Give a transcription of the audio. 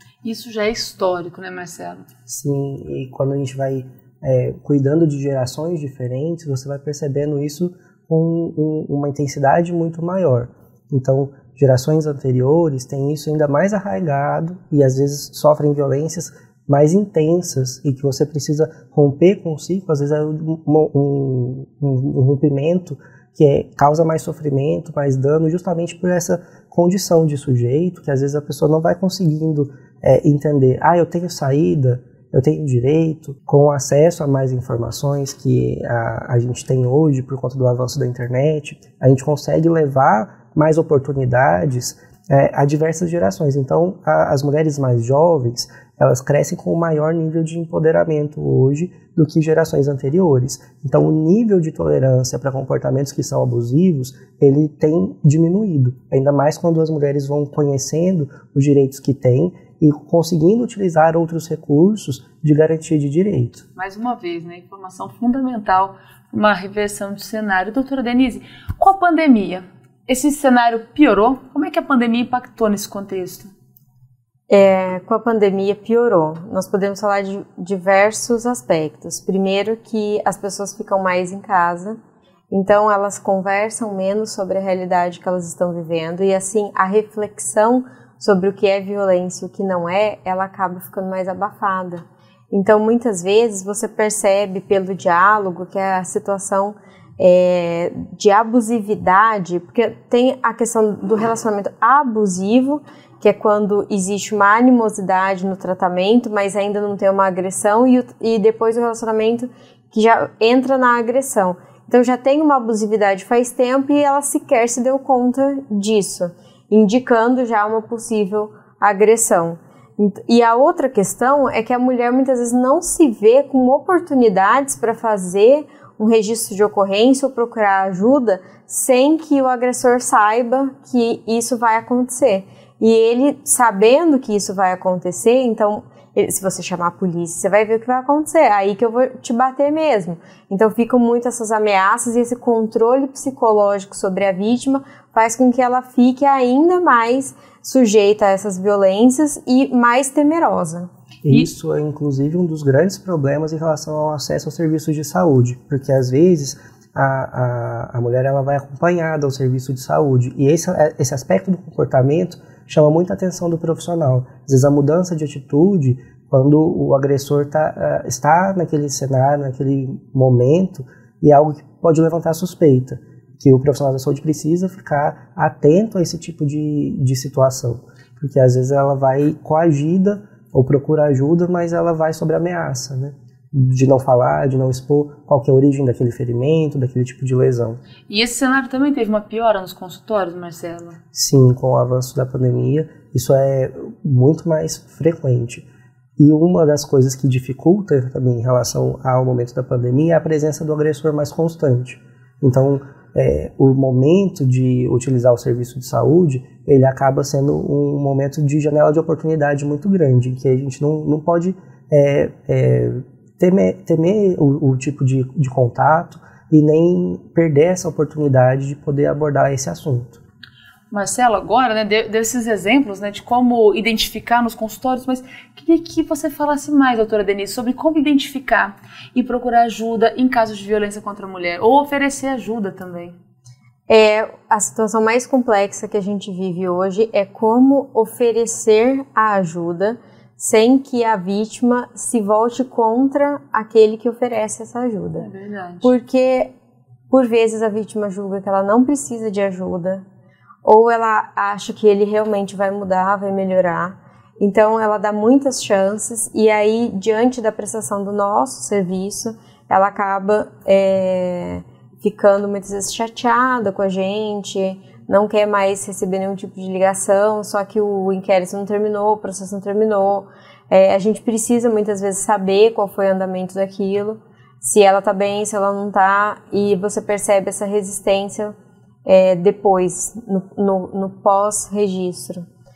Isso já é histórico, né, Marcelo? Sim, e quando a gente vai é, cuidando de gerações diferentes, você vai percebendo isso com um, uma intensidade muito maior. Então, gerações anteriores têm isso ainda mais arraigado e às vezes sofrem violências mais intensas e que você precisa romper com o ciclo, às vezes é um, um, um, rompimento que é, causa mais sofrimento, mais dano, justamente por essa condição de sujeito, que às vezes a pessoa não vai conseguindo é, entender, ah, eu tenho saída, eu tenho direito, com acesso a mais informações que a, a gente tem hoje por conta do avanço da internet, a gente consegue levar mais oportunidades é, a diversas gerações. Então, a, as mulheres mais jovens, elas crescem com um maior nível de empoderamento hoje do que gerações anteriores. Então, o nível de tolerância para comportamentos que são abusivos, ele tem diminuído, ainda mais quando as mulheres vão conhecendo os direitos que têm e conseguindo utilizar outros recursos de garantia de direito. Mais uma vez, né, informação fundamental, uma reversão de cenário. Doutora Denise, com a pandemia, esse cenário piorou? Como é que a pandemia impactou nesse contexto? É, com a pandemia piorou. Nós podemos falar de diversos aspectos. Primeiro, que as pessoas ficam mais em casa, então elas conversam menos sobre a realidade que elas estão vivendo e assim a reflexão sobre o que é violência e o que não é, ela acaba ficando mais abafada. Então muitas vezes você percebe pelo diálogo que a situação é, de abusividade, porque tem a questão do relacionamento abusivo que é quando existe uma animosidade no tratamento, mas ainda não tem uma agressão, e, e depois o relacionamento que já entra na agressão. Então já tem uma abusividade faz tempo e ela sequer se deu conta disso, indicando já uma possível agressão. E a outra questão é que a mulher muitas vezes não se vê com oportunidades para fazer um registro de ocorrência ou procurar ajuda sem que o agressor saiba que isso vai acontecer. E ele, sabendo que isso vai acontecer, então, ele, se você chamar a polícia, você vai ver o que vai acontecer. Aí que eu vou te bater mesmo. Então, ficam muito essas ameaças e esse controle psicológico sobre a vítima faz com que ela fique ainda mais sujeita a essas violências e mais temerosa. Isso é, inclusive, um dos grandes problemas em relação ao acesso aos serviços de saúde, porque às vezes a, a, a mulher ela vai acompanhada ao serviço de saúde. E esse, esse aspecto do comportamento chama muita atenção do profissional. Às vezes a mudança de atitude, quando o agressor tá, uh, está naquele cenário, naquele momento, e é algo que pode levantar suspeita, que o profissional da saúde precisa ficar atento a esse tipo de, de situação. Porque às vezes ela vai coagida ou procura ajuda, mas ela vai sobre ameaça, né? de não falar, de não expor qual é a origem daquele ferimento, daquele tipo de lesão. E esse cenário também teve uma piora nos consultórios, Marcelo? Sim, com o avanço da pandemia, isso é muito mais frequente. E uma das coisas que dificulta também em relação ao momento da pandemia é a presença do agressor mais constante. Então, é, o momento de utilizar o serviço de saúde, ele acaba sendo um momento de janela de oportunidade muito grande, que a gente não, não pode é, é, temer, temer o, o tipo de, de contato e nem perder essa oportunidade de poder abordar esse assunto. Marcelo, agora, né, desses exemplos né, de como identificar nos consultórios, mas queria que você falasse mais, doutora Denise, sobre como identificar e procurar ajuda em casos de violência contra a mulher, ou oferecer ajuda também. É, a situação mais complexa que a gente vive hoje é como oferecer a ajuda sem que a vítima se volte contra aquele que oferece essa ajuda. É verdade. Porque, por vezes, a vítima julga que ela não precisa de ajuda, ou ela acha que ele realmente vai mudar, vai melhorar. Então, ela dá muitas chances, e aí, diante da prestação do nosso serviço, ela acaba é, ficando muitas vezes chateada com a gente, não quer mais receber nenhum tipo de ligação, só que o inquérito não terminou, o processo não terminou. É, a gente precisa muitas vezes saber qual foi o andamento daquilo, se ela tá bem, se ela não tá, e você percebe essa resistência é, depois, no, no, no pós-registro.